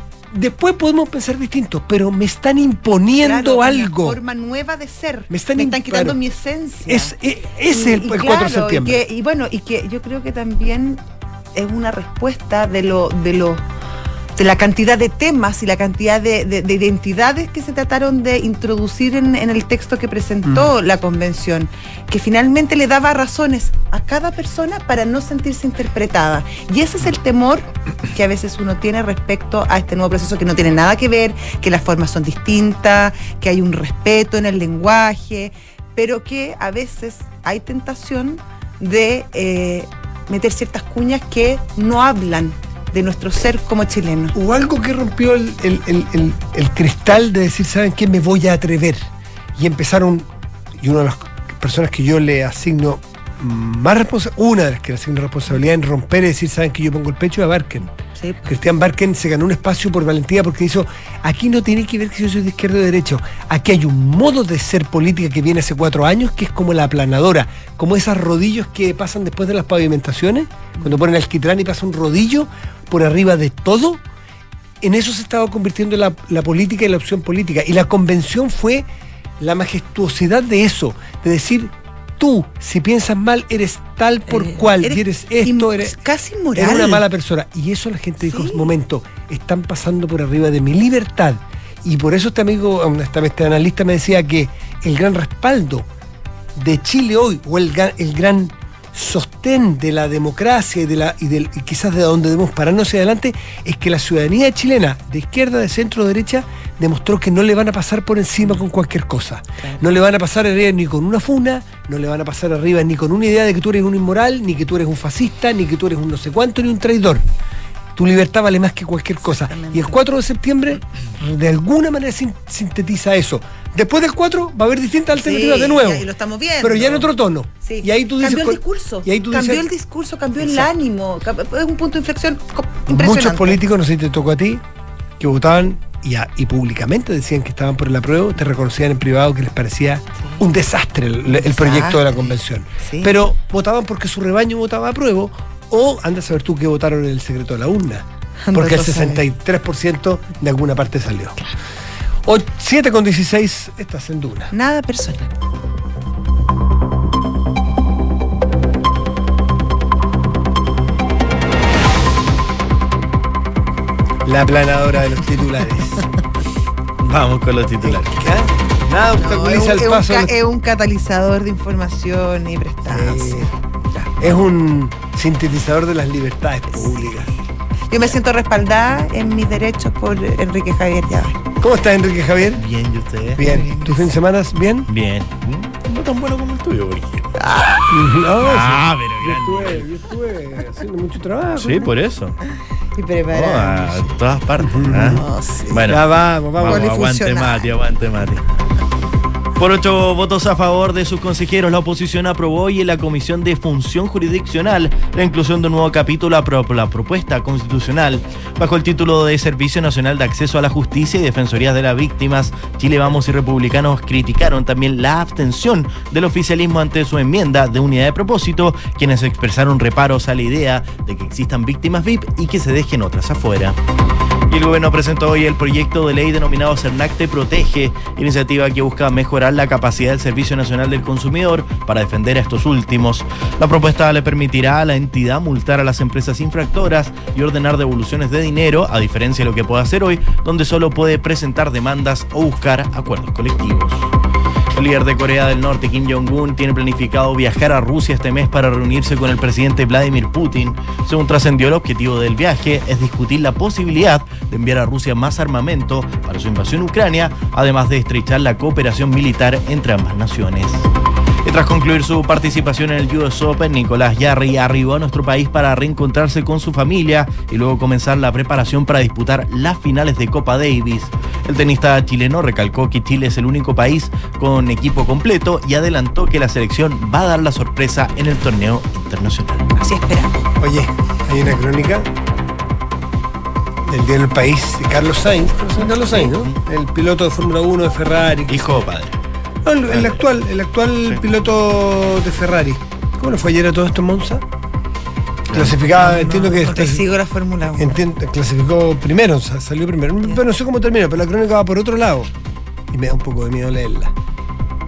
Después podemos pensar distinto, pero me están imponiendo Claro, algo. Una forma nueva de ser. Me están quitando mi esencia. Es, e- ese es el, Y- y el 4 de septiembre. Y, que- y bueno, y que yo creo que también es una respuesta de lo, de lo de la cantidad de temas y la cantidad de, de- de identidades que se trataron de introducir en, en el texto que Mm. presentó la convención, que finalmente le daba razones a cada persona para no sentirse interpretada. Y ese es el temor que a veces uno tiene respecto a este nuevo proceso que no tiene nada que ver, que las formas son distintas, que hay un respeto en el lenguaje, pero que a veces hay tentación de eh, meter ciertas cuñas que no hablan de nuestro ser como chilenos. Hubo algo que rompió el- el- el- el cristal de decir, ¿saben qué? Me voy a atrever. Y empezaron, y una de las personas que yo le asigno más responsabilidad, una de las que asigno responsabilidad en romper y decir, ¿saben que yo pongo el pecho? A Barken. Sí. Cristian Barken se ganó un espacio por valentía porque hizo, aquí no tiene que ver que yo soy de izquierda o de derecho, aquí hay un modo de ser política que viene hace cuatro años que es como la aplanadora, como esas rodillos que pasan después de las pavimentaciones, cuando ponen alquitrán y pasa un rodillo por arriba de todo, en eso se estaba convirtiendo la, la política y la opción política. Y la convención fue la majestuosidad de eso, de decir, tú, si piensas mal, eres tal por Eh, cual, y eres esto, eres... casi moral. Era una mala persona. Y eso la gente dijo, Sí. momento, están pasando por arriba de mi libertad. Y por eso este amigo, um, este analista me decía que el gran respaldo de Chile hoy, o el, el gran sostén de la democracia y, de la, y, del- y quizás de donde debemos pararnos hacia adelante, es que la ciudadanía chilena, de izquierda, de centro, de derecha, demostró que no le van a pasar por encima con cualquier cosa. Claro. No le van a pasar arriba ni con una funa, no le van a pasar arriba ni con una idea de que tú eres un inmoral, ni que tú eres un fascista, ni que tú eres un no sé cuánto, ni un traidor. Tu libertad vale más que cualquier cosa. Y el 4 de septiembre, de alguna manera, sin- sintetiza eso. Después del 4 va a haber distintas alternativas Sí, de nuevo. Y lo estamos viendo. Pero ya en otro tono. Sí. Y ahí tú dices. cambió el discurso. Y ahí tú cambió dices, el discurso, cambió el Exacto. ánimo. Es un punto de inflexión impresionante. Muchos políticos, no sé si te tocó a ti, que votaban y, a- y públicamente decían que estaban por el apruebo, te reconocían en privado que les parecía un desastre el, el proyecto de la convención. Sí. Pero votaban porque su rebaño votaba apruebo o anda a saber tú qué votaron en el secreto de la urna. Porque el tú a saber. 63% de alguna parte salió. 7 con 16, estás en Duna. Nada personal. La planadora de los titulares. Vamos con los titulares. Nada obstaculiza un, el es un paso. ca- de los- es un catalizador de información y prestancia. Sí. Es un sintetizador de las libertades públicas. Yo me siento respaldada en mis derechos por Enrique Javier Llaves. ¿Cómo estás, Enrique Javier? Bien, ¿y ustedes? Bien. ¿Tu fin de semana bien? Bien. No tan bueno como el tuyo, por ejemplo. No, Ah, sí. pero yo grande. estuve, yo estuve haciendo mucho trabajo. Sí, ¿no? por eso. Y Oh, preparada. a todas partes. ¿ah? No, sí. Bueno, Ya vamos, vamos. vamos, aguante. Mati, aguante Mati. Por ocho votos a favor de sus consejeros, la oposición aprobó hoy en la Comisión de Función Jurisdiccional la inclusión de un nuevo capítulo a la propuesta constitucional. Bajo el título de Servicio Nacional de Acceso a la Justicia y Defensorías de las Víctimas, Chile Vamos y Republicanos criticaron también la abstención del oficialismo ante su enmienda de unidad de propósito, quienes expresaron reparos a la idea de que existan víctimas VIP y que se dejen otras afuera. Y el gobierno presentó hoy el proyecto de ley denominado CERNAC Te Protege, iniciativa que busca mejorar la capacidad del Servicio Nacional del Consumidor para defender a estos últimos. La propuesta le permitirá a la entidad multar a las empresas infractoras y ordenar devoluciones de dinero, a diferencia de lo que puede hacer hoy, donde solo puede presentar demandas o buscar acuerdos colectivos. El líder de Corea del Norte, Kim Jong-un, tiene planificado viajar a Rusia este mes para reunirse con el presidente Vladimir Putin. Según trascendió, el objetivo del viaje es discutir la posibilidad de enviar a Rusia más armamento para su invasión a Ucrania, además de estrechar la cooperación militar entre ambas naciones. Y tras concluir su participación en el US Open, Nicolás Yarri arribó a nuestro país para reencontrarse con su familia y luego comenzar la preparación para disputar las finales de Copa Davis. El tenista chileno recalcó que Chile es el único país con equipo completo y adelantó que la selección va a dar la sorpresa en el torneo internacional. Así esperamos. Oye, hay una crónica del diario El País de Carlos Sainz. ¿Conoces a Carlos Sainz, ¿no? El piloto de Fórmula 1 de Ferrari. Hijo padre. No, el, el actual, el actual Sí. piloto de Ferrari. ¿Cómo le fue ayer a todo esto en Monza? Clasificaba, entiendo que Porque clasi- sigo la Fórmula 1. entiendo- clasificó primero, sa- salió primero. Pero no sé cómo termina, pero la crónica va por otro lado. Y me da un poco de miedo leerla.